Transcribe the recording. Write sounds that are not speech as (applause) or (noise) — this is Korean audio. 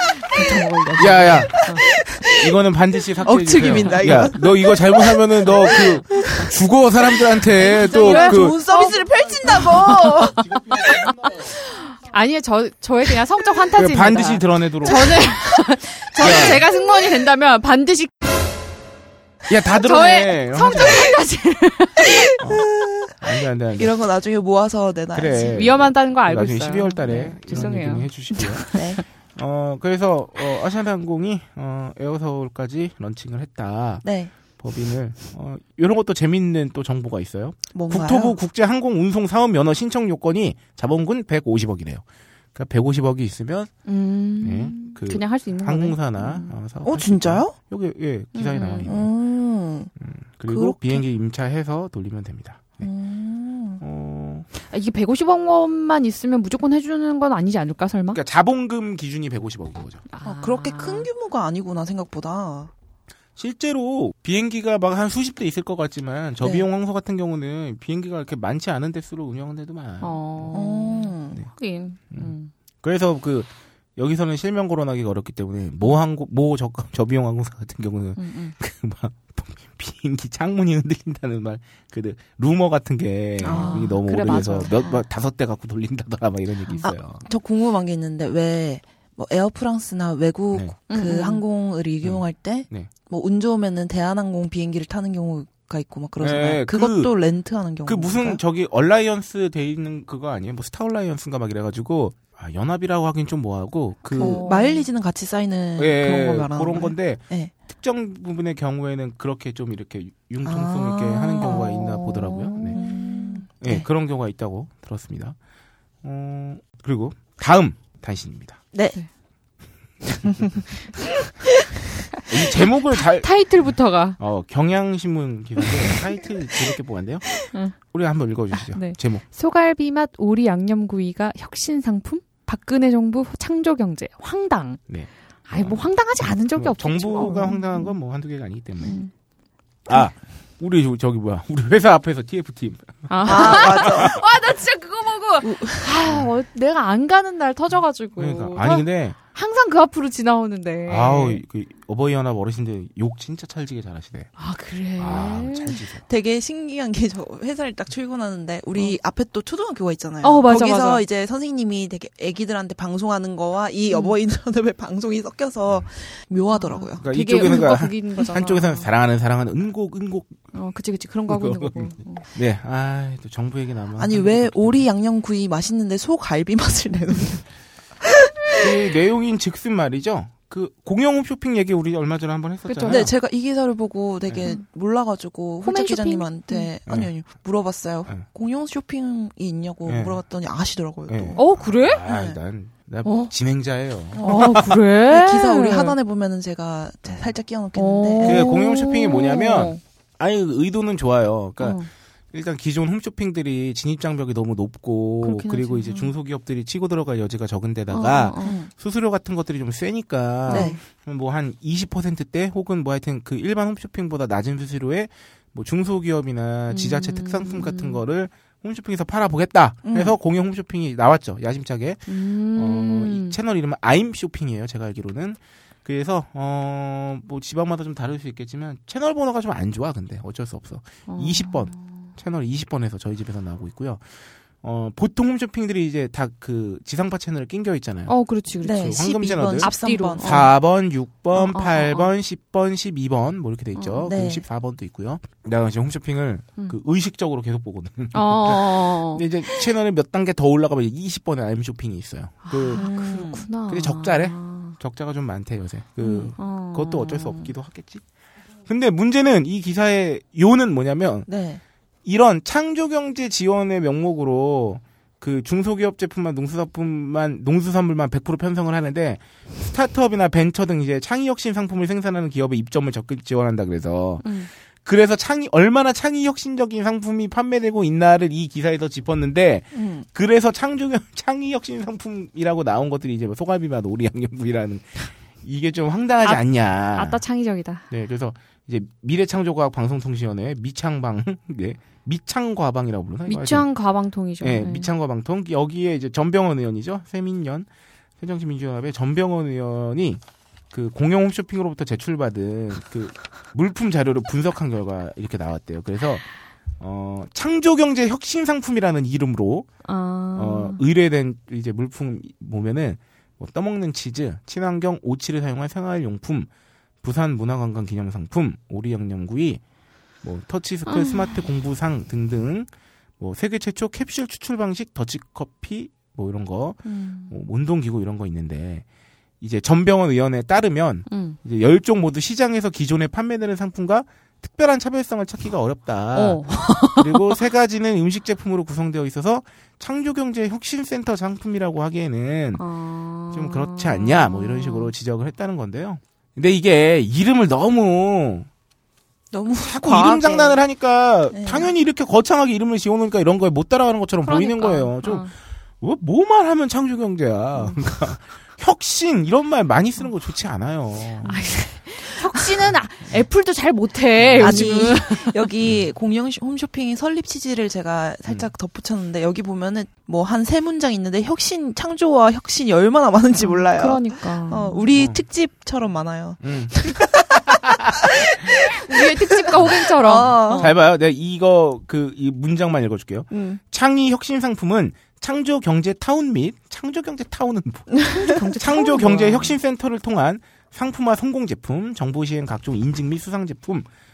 야야, 이거는 반드시 삭제해. 억측입니다, 이거. 야, 너 이거 잘못하면은 너 그 죽어 사람들한테 또 이런 그 좋은 서비스를 펼친다고. (laughs) 아니요 저 저에 대한 성적 환타지입니다. 반드시 드러내도록. 저는 (laughs) 저는 제가 승무원이 된다면 반드시 야, 다 드러내. 저의 성적 환타지 안돼 안 돼 안 돼. 이런 거 나중에 모아서 내놔야지. 그래. 위험하다는 거 알고 나중에 있어요. 12월 달에 네, 이런 죄송해요. 해주시고요. (laughs) 네. 어 그래서 어, 아시아나항공이 어, 에어서울까지 런칭을 했다. 네. 법인을 어, 이런 것도 재밌는 또 정보가 있어요. 뭔가요? 국토부 국제항공운송사업 면허 신청 요건이 자본금 150억이래요. 그러니까 150억이 있으면 음, 네, 그 그냥 할 수 있는 항공사나. 음. 어, 사업 어 진짜요? 여기 예 기사에 음. 나와 있네. 음. 그리고 그렇게? 비행기 임차해서 돌리면 됩니다. 네. 음. 어, 아, 이게 150억 원만 있으면 무조건 해주는 건 아니지 않을까 설마? 그러니까 자본금 기준이 150억인 거죠. 아, 그렇게 큰 규모가 아니구나 생각보다. 실제로 비행기가 막 한 수십 대 있을 것 같지만 네. 저비용 항소 같은 경우는 비행기가 이렇게 많지 않은 대수로 운영하는 데도 많아요. 어, 음. 네. 하긴. 음. 그래서 그 여기서는 실명 거론하기가 어렵기 때문에 모 항공 모 저, (laughs) 저비용 항공사 같은 경우는 음, 음. 그막 비행기 창문이 흔들린다는 말, 그 루머 같은 게 아, 너무 그래, 오래돼서. 몇, 몇 다섯 대 갖고 돌린다더라 막 이런 얘기 있어요. 저 궁금한 게 있는데 왜 뭐 에어프랑스나 외국 네. 그 음, 음. 항공을 이용할 때 네. 뭐운 좋으면은 대한항공 비행기를 타는 경우 가 있고 막 그러잖아요. 네, 그- 그것도 렌트하는 경우. 그 무슨 저기 얼라이언스 돼 있는 그거 아니에요? 뭐 스타 얼라이언스인가 막 이래가지고 아, 연합이라고 하긴 좀 뭐하고 그 어. 마일리지는 같이 쌓이는 예, 그런 거 말하는 그런 거예요? 건데 네. 특정 부분의 경우에는 그렇게 좀 이렇게 융통성 아. 있게 하는 경우가 있나 보더라고요. 네. 음. 예, 네. 그런 경우가 있다고 들었습니다. 어, 그리고 다음 단신입니다. 네. (laughs) 이 제목을 잘 타이틀부터가 어, 경향신문 기사인데 타이틀 재밌게 뽑았는데요. 응. 우리 한번 읽어주시죠. 네. 제목. 소갈비 맛 오리 양념구이가 혁신 상품? 박근혜 정부 창조 경제 황당. 네. 아이 뭐 황당하지 않은 적이 뭐 없죠. 정부가 황당한 건 뭐 한두 개가 아니기 때문에. 음. 아, 우리 저- 저기 뭐야. 우리 회사 앞에서 TF팀. 아, 맞아. (laughs) 와, 나 진짜 그거 아, 어, 내가 안 가는 날 터져가지고. 그러니까 아니 근데 항상 그 앞으로 지나오는데. 아우 그 어버이 연합 어르신들 욕 진짜 찰지게 잘하시대. 아, 그래. 아, 찰지세요. 되게 신기한 게 저 회사를 딱 출근하는데 우리 앞에 또 초등학교가 있잖아요. 어, 맞아, 거기서 맞아. 이제 선생님이 되게 애기들한테 방송하는 거와 이 음. 어버이 연합의 방송이 섞여서 묘하더라고요. 그러니까 되게 이쪽에는 그러니까. 한쪽에서는 사랑하는 사랑하는 은곡 은곡. 어, 그치, 그치. 그런 거 하고 있는 거고. 어. (laughs) 네, 아, 또 정부 얘기 나면 아니 왜 오리 양념 구이 맛있는데 소 갈비 맛을 내는 그 내용인 즉슨 말이죠. 그 공영 쇼핑 얘기 우리 얼마 전에 한번 했었잖아요. 그쵸. 네, 제가 이 기사를 보고 되게 음. 몰라가지고 쇼핑? 기자님한테 음. 아니 네. 아니 물어봤어요. 네. 공영 쇼핑이 있냐고 네. 물어봤더니 아시더라고요. 네. 또. 어, 그래? 아, 네. 난, 나 어? 진행자예요. 아, 그래? (laughs) 기사 우리 하단에 보면은 제가 살짝 끼워놓겠는데 그 공영 쇼핑이 어. 뭐냐면, 아니, 의도는 좋아요. 그러니까, 어. 일단 기존 홈쇼핑들이 진입장벽이 너무 높고, 그리고 하지. 이제 음. 중소기업들이 치고 들어갈 여지가 적은 데다가, 어, 어, 어. 음. 수수료 같은 것들이 좀 세니까, 네. 뭐한 20%대 혹은 뭐 하여튼 그 일반 홈쇼핑보다 낮은 수수료에 뭐 중소기업이나 지자체 음. 특산품 같은 거를 홈쇼핑에서 팔아보겠다 음. 해서 공영 홈쇼핑이 나왔죠. 야심차게. 어, 음. 이 채널 이름은 아임 쇼핑이에요. 제가 알기로는. 그래서 어, 뭐 지방마다 좀 다를 수 있겠지만 채널 번호가 좀 안 좋아. 근데 어쩔 수 없어. 어. 20번. 채널 20번에서 저희 집에서 나오고 있고요. 어, 보통 홈쇼핑들이 이제 다 그 지상파 채널에 낑겨 있잖아요. 어, 그렇지, 그렇지. 네, 황금 12번, 채널들. 13번. 4번, 6번, 어, 어, 8번, 10번, 12번 뭐 이렇게 돼 있죠. 어, 네. 그리고 14번도 있고요. 내가 지금 홈쇼핑을 음. 그 의식적으로 계속 보거든. 어, 어, 어. (laughs) 근데 이제 채널이 몇 단계 더 올라가면 20번에 아임 쇼핑이 있어요. 그 음. 그렇구나. 근데 적자래? 적자가 좀 많대 요새. 그 음. 어. 그것도 어쩔 수 없기도 하겠지. 근데 문제는 이 기사의 요는 뭐냐면 네. 이런 창조경제 지원의 명목으로 그 중소기업 제품만 농수산품만 농수산물만 100% 편성을 하는데 스타트업이나 벤처 등 이제 창의혁신 상품을 생산하는 기업의 입점을 적극 지원한다 그래서 음. 그래서 창의 얼마나 창의 혁신적인 상품이 판매되고 있나를 이 기사에서 짚었는데 음. 그래서 창조 (laughs) 창의 혁신 상품이라고 나온 것들이 이제 뭐 소갈비맛 오리 양념구이라는 이게 좀 황당하지 아, 않냐. 아따 창의적이다. 네, 그래서 이제 미래창조과학 방송통신위원회 미창방, (laughs) 네, 미창과방이라고 부르나? 이거 미창 가방통이죠. 네, 네. 미창과방통 여기에 이제 전병헌 의원이죠, 세민연 새정치민주연합의 전병헌 의원이 그 공영 홈쇼핑으로부터 제출받은 그 물품 자료를 분석한 결과 이렇게 나왔대요. 그래서 어 창조경제 혁신 상품이라는 이름으로 아. 어, 의뢰된 이제 물품 보면은 뭐 떠먹는 치즈, 친환경 오치를 사용한 생활용품, 부산 문화관광 기념상품, 오리 양념구이, 뭐 터치스크 아. 스마트 공부상 등등 뭐 세계 최초 캡슐 추출 방식 더치커피 뭐 이런 거, 음. 뭐 운동기구 이런 거 있는데 이제 전병헌 의원에 따르면 음. 이제 열 종 모두 시장에서 기존에 판매되는 상품과 특별한 차별성을 찾기가 어렵다. 어. 그리고 세 가지는 음식 제품으로 구성되어 있어서 창조경제 혁신센터 상품이라고 하기에는 아. 좀 그렇지 않냐 뭐 이런 식으로 지적을 했다는 건데요. 근데 이게 이름을 너무 너무 자꾸 과하게. 이름 장난을 하니까 네. 당연히 이렇게 거창하게 이름을 지어놓으니까 이런 거에 못 따라가는 것처럼 보이는 그러니까. 거예요. 좀 어. 뭐, 뭐만 하면 창조 경제야. 그러니까 (laughs) 혁신 이런 말 많이 쓰는 거 좋지 않아요. 아이, (laughs) 혁신은 아, 애플도 잘 못해. 아니. 여기 공영 시- 홈쇼핑 설립 취지를 제가 살짝 덧붙였는데 여기 보면은 뭐 한 세 문장 있는데 혁신 창조와 혁신이 얼마나 많은지 몰라요. 그러니까. 어, 우리 어. 특집처럼 많아요. 음. (laughs) 우리의 특집과 호갱처럼. 어. 잘 봐요. 내가 이거 그 이 문장만 읽어줄게요. 음. 창의 혁신 상품은 창조 경제 타운 및 창조 경제 타운은 뭐? (laughs) 경제 창조 타운이야. 경제 혁신 센터를 통한 상품화 성공 제품, 정보 시행 각종 인증 및 수상 제품,